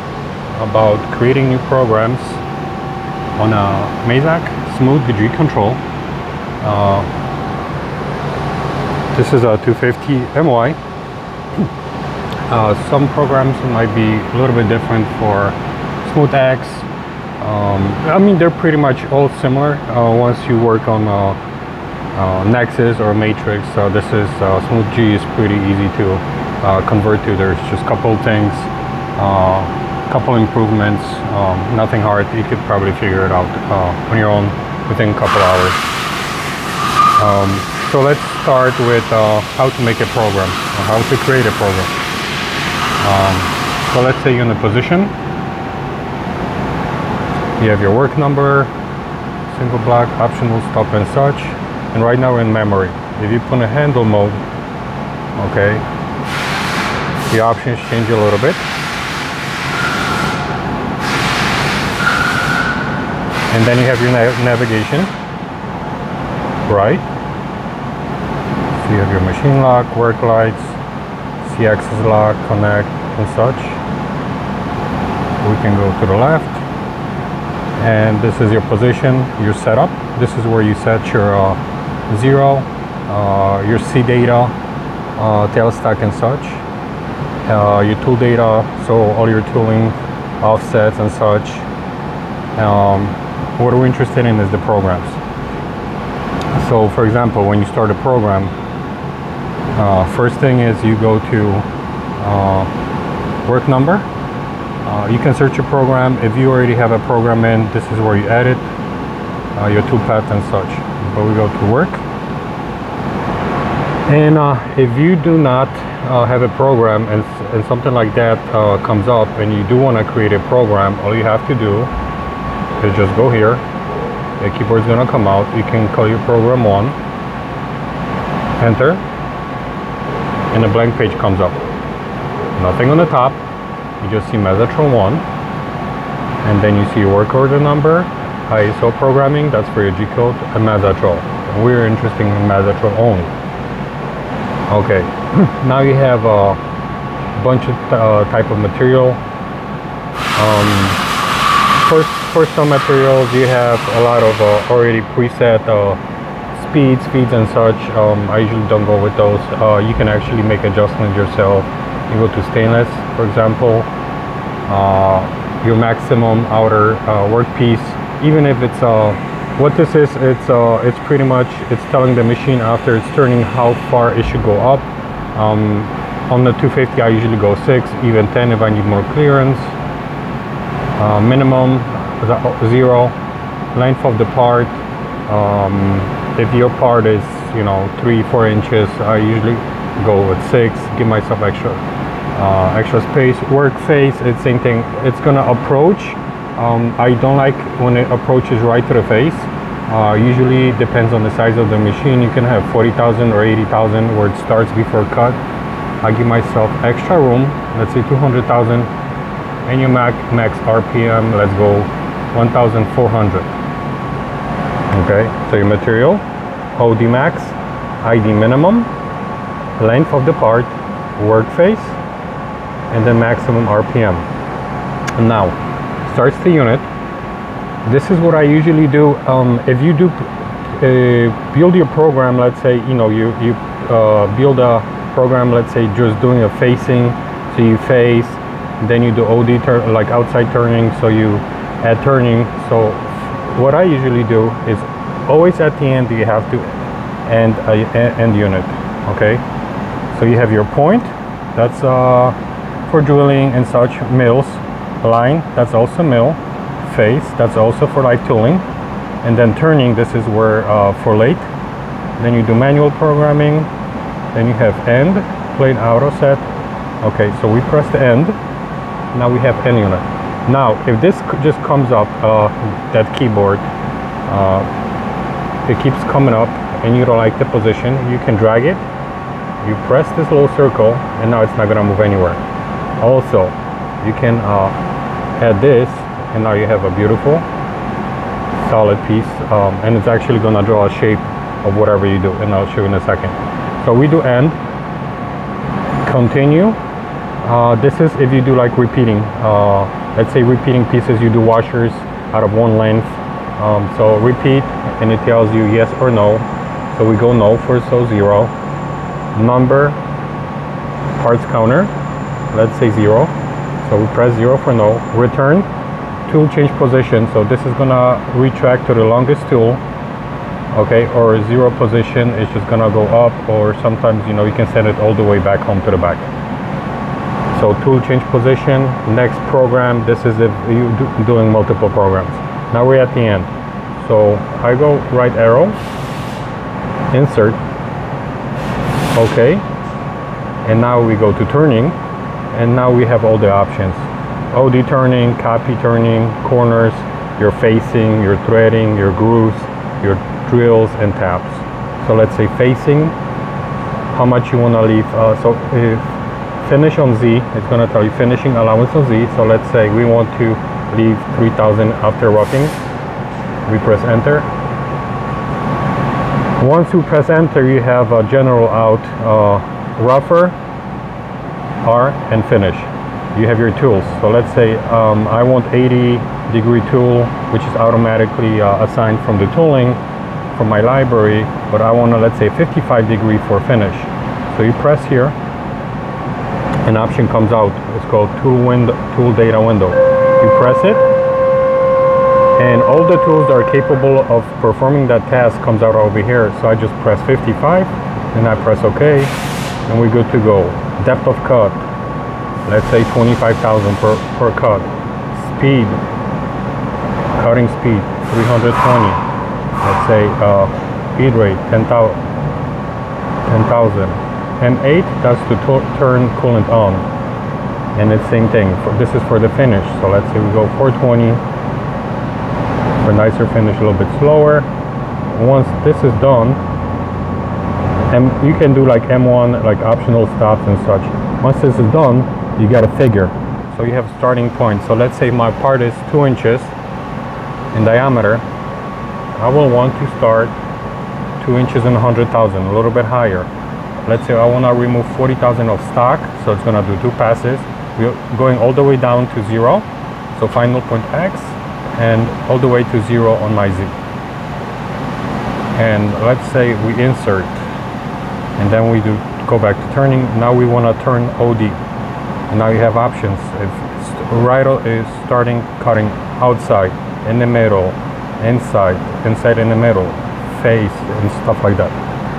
about creating new programs on a Mazak Smooth G Control. Uh, this is a 250 MY. Uh, some programs might be a little bit different for Smooth X. Um, I mean, they're pretty much all similar uh, once you work on uh, uh, Nexus or Matrix. So this is uh, Smooth G is pretty easy to uh, convert to. There's just a couple things, a couple improvements, um, nothing hard. You could probably figure it out on your own within a couple hours. Um, so let's start with how to make a program, how to create a program. Um, so let's say you're in a position. You have your work number, single block, optional stop and such and right now we're in memory. If you put a handle mode okay the options change a little bit. And then you have your na navigation right? So you have your machine lock work lights access lock connect and such. We can go to the left. And this is your position your setup. This is where you set your uh, zero, uh, your C data, uh, tailstock and such, uh, your tool data, so all your tooling offsets and such. Um, what we're interested in is the programs. So for example, when you start a program, uh, first thing is you go to uh, work number. Uh, you can search your program. If you already have a program in, this is where you edit your toolpath and such but we go to work. And uh, if you do not uh, have a program and, and something like that uh, comes up and you do want to create a program all you have to do is just go here. The keyboard is going to come out. You can call your program one enter. And a blank page comes up. Nothing on the top. You just see Mazatrol 1 and then you see your work order number ISO programming, that's for your G-code, and Mazatrol. We're interested in Mazatrol only. Okay, now you have a bunch of uh, type of material. Um, for, for some materials, you have a lot of uh, already preset uh, speeds, speeds and such. Um, I usually don't go with those. Uh, you can actually make adjustments yourself. You go to stainless, for example. Uh, your maximum outer uh, workpiece even if it's uh, what this is it's uh, it's pretty much it's telling the machine after it's turning how far it should go up. Um, on the 250 I usually go 6 even 10 if I need more clearance. Uh, minimum zero. Length of the part um, if your part is you know three four inches I usually go with six give myself extra uh, extra space. Work face it's same thing. It's gonna approach um, I don't like when it approaches right to the face. Uh, usually depends on the size of the machine. You can have 40,000 or 80,000 where it starts before cut. I give myself extra room, let's say 200,000 and your max, max RPM, let's go 1,400. Okay, so your material, OD max, ID minimum, length of the part, work face, and then maximum RPM. Now, starts the unit. This is what I usually do um, if you do uh, build your program let's say you know you you uh, build a program let's say just doing a facing so you face then you do OD turn like outside turning so you add turning. So what I usually do is always at the end you have to end a end unit okay? So you have your point that's uh, for drilling and such mills line that's also mill face that's also for light tooling and then turning this is where uh, for late. Then you do manual programming then you have end plane auto set. Okay so we press the end. Now we have end unit. Now if this just comes up uh, that keyboard uh, it keeps coming up and you don't like the position you can drag it. You press this little circle and now it's not gonna move anywhere. Also you can uh, add this and now you have a beautiful solid piece um, and it's actually gonna draw a shape of whatever you do and I'll show you in a second. So we do end continue. Uh, this is if you do like repeating uh, let's say repeating pieces you do washers out of one length um, so repeat and it tells you yes or no. So we go no for so zero. Number parts counter let's say zero so we press zero for no. Return tool change position. So this is gonna retract to the longest tool. Okay or zero position is just gonna go up or sometimes you know you can send it all the way back home to the back. So tool change position next program. This is if you do doing multiple programs. Now we're at the end. So I go right arrow insert. Okay. And now we go to turning and now we have all the options. OD turning copy turning corners your facing your threading your grooves your drills and taps. So let's say facing how much you want to leave uh, so if finish on Z it's going to tell you finishing allowance on Z. So let's say we want to leave 3000 after roughing we press enter. Once you press enter you have a general out uh, rougher And finish you have your tools so let's say um, I want 80 degree tool which is automatically uh, assigned from the tooling from my library, but I want to, let's say 55 degree for finish. So you press here, an option comes out. It's called tool window, tool data window. You press it, and all the tools that are capable of performing that task comes out over here. So I just press 55, and I press OK, and we're good to go. Depth of cut, let's say 25,000 per, per cut. Speed, cutting speed, 320 let's say uh, feed rate 10,000 10,000 M8 that's to turn coolant on. And it's same thing for, this is for the finish. So let's say we go 420 for nicer finish a little bit slower. Once this is done and you can do like M1 like optional stops and such once this is done you get a figure so you have a starting point so let's say my part is two inches in diameter I will want to start 2 inches and 100,000, a little bit higher. Let's say I want to remove 40,000 of stock, so it's going to do two passes. We're going all the way down to zero, so final point X, and all the way to zero on my Z. And let's say we insert, and then we do go back to turning. Now we want to turn OD. And now you have options. If right is starting cutting outside, in the middle, inside, inside in the middle, face and stuff like that.